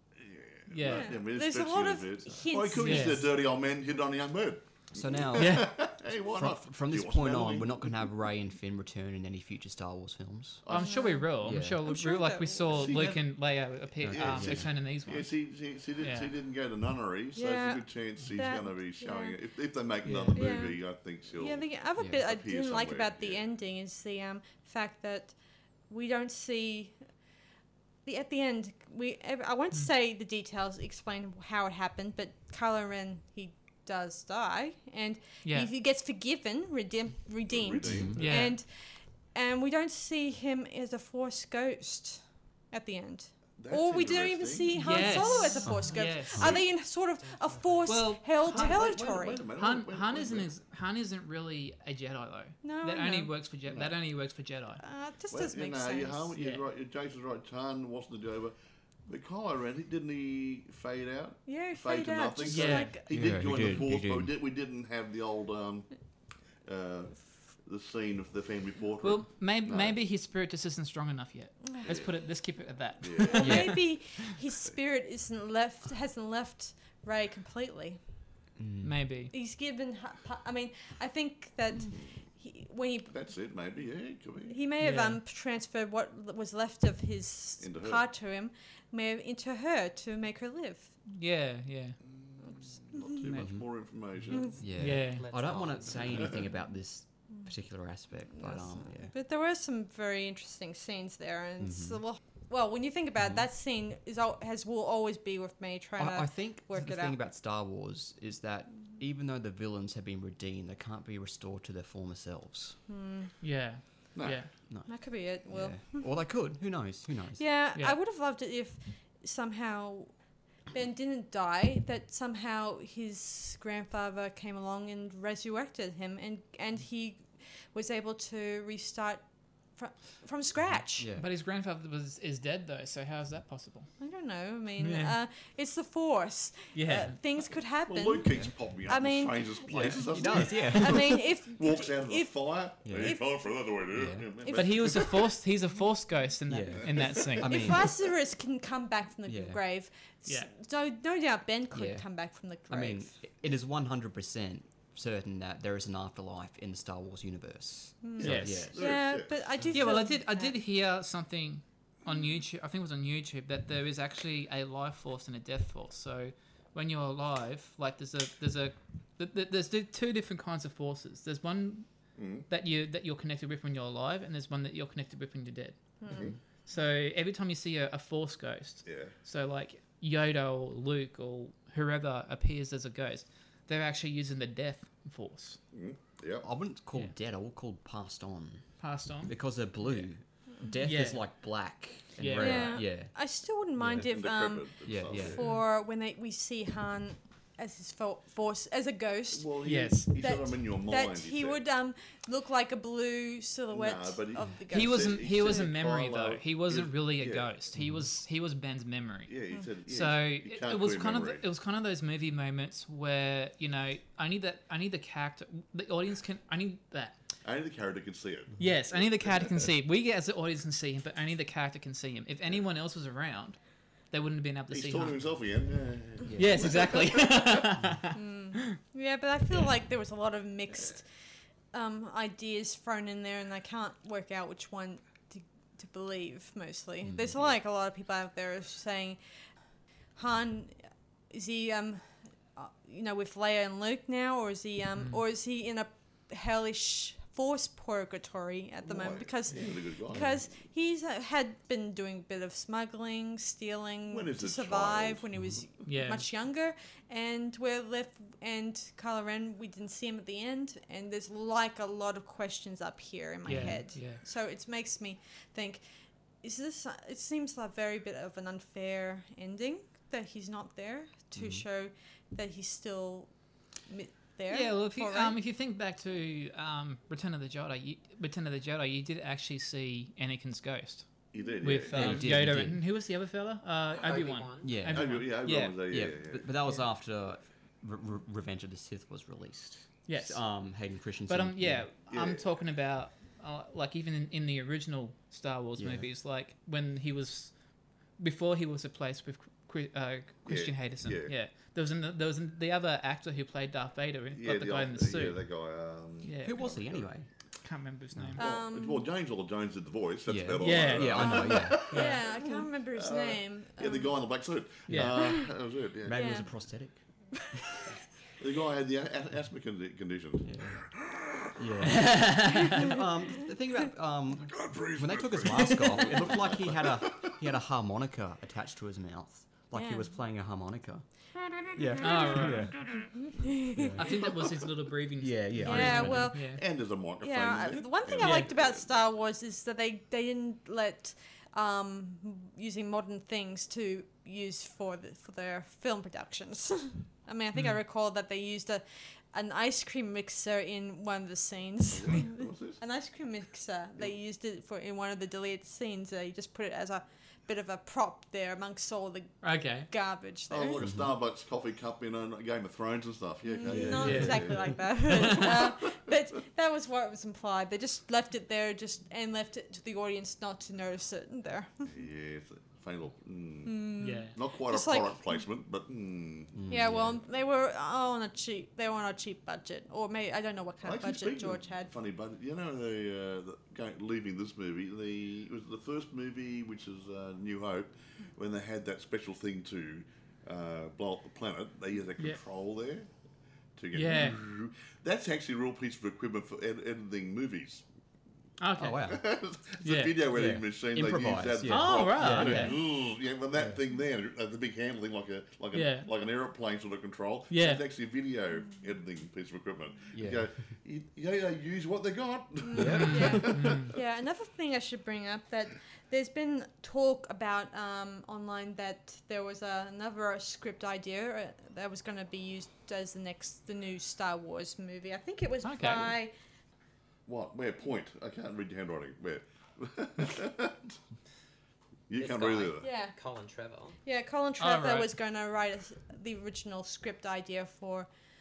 Yeah. Right, I mean, it's There's a stretching lot it of bit. hints. Well, it could be just Yes. a dirty old man hit on a young bird. So now, Yeah. Hey, why from, not? from Do this you want some point on, Halloween? we're not going to have Ray and Finn return in any future Star Wars films. I'm sure we will. Yeah. I'm sure, I'm sure we, like that we saw See, Luke that- and Leia appear Okay, um, yeah. return in these Yeah, ones. she, she, she, did, Yeah. she didn't go to nunnery, so Yeah, there's a good chance she's that- going to be showing yeah. it. If, if they make Yeah. another Yeah. movie, I think she'll. Yeah, the other Yeah. bit I Up here didn't like somewhere, about the yeah. ending is the um, fact that we don't see the at the end. We ev- I won't Mm. say the details, explain how it happened, but Kylo Ren he does die, and Yeah. he, he gets forgiven, redeem, redeemed, Redeemed. Yeah. and and we don't see him as a Force ghost at the end. That's or we don't even interesting. see Han Solo as a Yes. Oh, Force ghost. Yes. Are they in sort of a Force Well, held Han- Wait, wait, territory? wait a minute, Han, wait, wait, Han wait a isn't minute. ex- Han isn't really a Jedi though. No, that I only know. works for Jedi. That only works for Jedi. Uh, it just Well, doesn't you make know, sense. You're, home- you're Yeah. right, you're Jason's right. Tan wasn't the Dover. But Kylo Ren, he- didn't he fade out? Yeah, Fade fade, to out. nothing. Just Yeah. like He Yeah, did he join did, the he force, but we, did. did, we didn't have the old um, uh, the scene of the family portrait. Well, maybe No. maybe his spirit just isn't strong enough yet. Let's put it. Let's keep it at that. yeah. Or maybe his spirit isn't left, hasn't left Ray completely. Mm. Maybe. He's given. ha- pa- I mean, I think that he, when he That's it, maybe. Yeah, it could be. he may have Yeah. um, transferred what l- was left of his Into her. part to him, may have into her to make her live. Yeah. Yeah. Not too much Mm-hmm. more information. Yeah. I don't Let's want not. to say anything about this particular aspect, but Yes. um, yeah. Mm-hmm. But there were some very interesting scenes there, and it's a lo- well, when you think about it, that scene is al- has will always be with me trying to. I, I think work the it thing out. about Star Wars is that even though the villains have been redeemed, they can't be restored to their former selves. Yeah. Mm-hmm. No. Yeah. that could be it. Well, yeah. or they could. Who knows? Who knows? Yeah, Yeah. I would have loved it if somehow Ben didn't die. That somehow his grandfather came along and resurrected him, and and he was able to restart from from scratch. Yeah. But his grandfather was is dead though. So how is that possible? I don't know. I mean, Yeah. uh, it's the Force. Uh, things could happen. Well, Luke keeps popping up I I mean, mean- and changes places. He doesn't does. he? Yeah. I mean, if Walks out of the if fire. Yeah. Hey, if- fire for another way, dude. Yeah. Yeah, If- But he was a forced. He's a forced ghost in that Yeah. in that scene. I mean, if Lazarus can come back from the Yeah. grave, s- Yeah. no, no doubt Ben could Yeah. come back from the grave. I mean, it is one hundred percent certain that there is an afterlife in the Star Wars universe. So, Yes. yeah. yeah, but I do. Yeah, well, I feel did. I that- did hear something on YouTube. I think it was on YouTube that there is actually a life force and a death force. So when you're alive, like there's a there's a th- th- there's di- two different kinds of forces. There's one that you that you're connected with when you're alive, and there's one that you're connected with when you're dead. So every time you see a, a Force ghost, Yeah. so like Yoda or Luke or whoever appears as a ghost, they're actually using the Death Force Yep. I wouldn't call Yeah. dead. I would call passed on passed on. because they're blue. Death is Yeah. like black and Yeah. red. Yeah. Yeah. I still wouldn't mind And if the um, cryptid and yeah, stuff, yeah. for when they, we see Han as his fo- force as a ghost. Well, Yes. He's that, got them in your mind. that he said. would um, look like a blue silhouette Nah, but he- of the ghost. He wasn't. He He was a said memory Kylo- though. He wasn't yeah, really a yeah. Mm. ghost. He was. He was Ben's memory. Yeah, he said. Yeah, so you it, can't it was clear kind memory. of it was kind of those movie moments where you know only that only the character the audience can only that Only the character could see it. yes only the character can see him. we as the audience can see him but only the character can see him if anyone else was around they wouldn't have been able to He's see talking to him himself again. Yeah, yeah, yeah. yes exactly Yeah, but I feel like there was a lot of mixed um, ideas thrown in there, and I can't work out which one to, to believe. Mostly, Mm-hmm. there's like a lot of people out there saying Han is he um, uh, you know with Leia and Luke now, or is he um, Mm-hmm. or is he in a hellish force purgatory at the moment? Why? Because He's a good guy. because he's uh, had been doing a bit of smuggling, stealing When as to a survive child. Mm-hmm. when he was Yeah. much younger, and we're left and Kylo Ren. We didn't see him at the end, and there's like a lot of questions up here in my Yeah, head. yeah. So it makes me think: Is this? It seems like very bit of an unfair ending that he's not there to Mm-hmm. show that he's still mi- there. yeah well if you for Ren. um, if you think back to um, Return of the Jedi you, Return of the Jedi you did actually see Anakin's ghost He did. with yeah. he um, did, he Yoda did. and who was the other fella uh, Obi Wan Obi-Wan. Yeah. Obi- Obi- yeah, Obi-Wan Yeah. was there, yeah, yeah, yeah. But, but that was after Re- Re- Revenge of the Sith was released. Yes. Um, Hayden Christensen. But um, yeah, I'm Yeah. talking about uh, like even in, in the original Star Wars Yeah. movies, like when he was before he was replaced with Chri- uh, Christian Yeah, Hayderson. yeah. Yeah. there was an, there was an, the other actor who played Darth Vader, like Yeah, the, guy in the old- Yeah, suit. that guy. Um, Yeah, Who was he anyway? can't remember his name. well, Um, well, James Earl Jones did the voice. That's yeah. about all. Yeah. I know. Yeah, I know. Yeah. yeah, I can't remember his name. Uh, Yeah, the guy in the black suit. Yeah. Uh, that was it. Yeah. Maybe it was a Yeah. prosthetic. The guy had the a- a- asthma condi- condition. Yeah. um, the thing about um, when they took his mask off, it looked like he had a he had a harmonica attached to his mouth, like he Yeah. was playing a harmonica. Yeah. Oh, right. Yeah. I think that was his little breathing. Yeah. Yeah. I Yeah, remember. well, Yeah. And there's a microphone. Yeah, in uh, there. the one thing I Yeah. liked about Star Wars is that they, they didn't let um, using modern things to use for the, for their film productions. I mean, I think I recall that they used a an ice cream mixer in one of the scenes. What's this? an ice cream mixer. They used it for in one of the deleted scenes. They just put it as a bit of a prop there amongst all the Okay. garbage there. Oh, like a Starbucks coffee cup in a Game of Thrones and stuff. Yeah, okay, yeah. Not Yeah. exactly like that. uh, but that was what was implied. They just left it there just and left it to the audience not to notice it in there. Yeah, it's a funny little. Mm. Yeah. Not quite Just a like- product placement, but mm. yeah, well, they were on a cheap they were on a cheap budget. Or maybe I don't know what kind of Actually, budget speaking of George had. Funny budget. You know, the, uh, the going, leaving this movie, the it was the first movie, which is uh, New Hope, Mm. when they had that special thing to uh, blow up the planet. They used a Yeah. control there to get. Yeah. That's actually a real piece of equipment for ed- editing movies. Okay. Oh wow. it's Yeah, a video editing yeah. machine. Improvise, They used that yeah. Oh, prop. right, And it- okay. ooh, yeah, well, that thing there, uh, the big handle thing, like a like a Yeah. like an aeroplane sort of control. Yeah. it's actually a video editing piece of equipment. Yeah. you go, you, you know, they use what they got. yeah. yeah, another thing I should bring up that there's been talk about um, online that there was a, another script idea uh, that was going to be used as the next the new Star Wars movie. I think it was Okay. by What? Where? Point. I can't read your handwriting. Where? you This can't guy. read either. yeah Colin Trevor. yeah Colin Trevor right. was going to write us the original script idea for.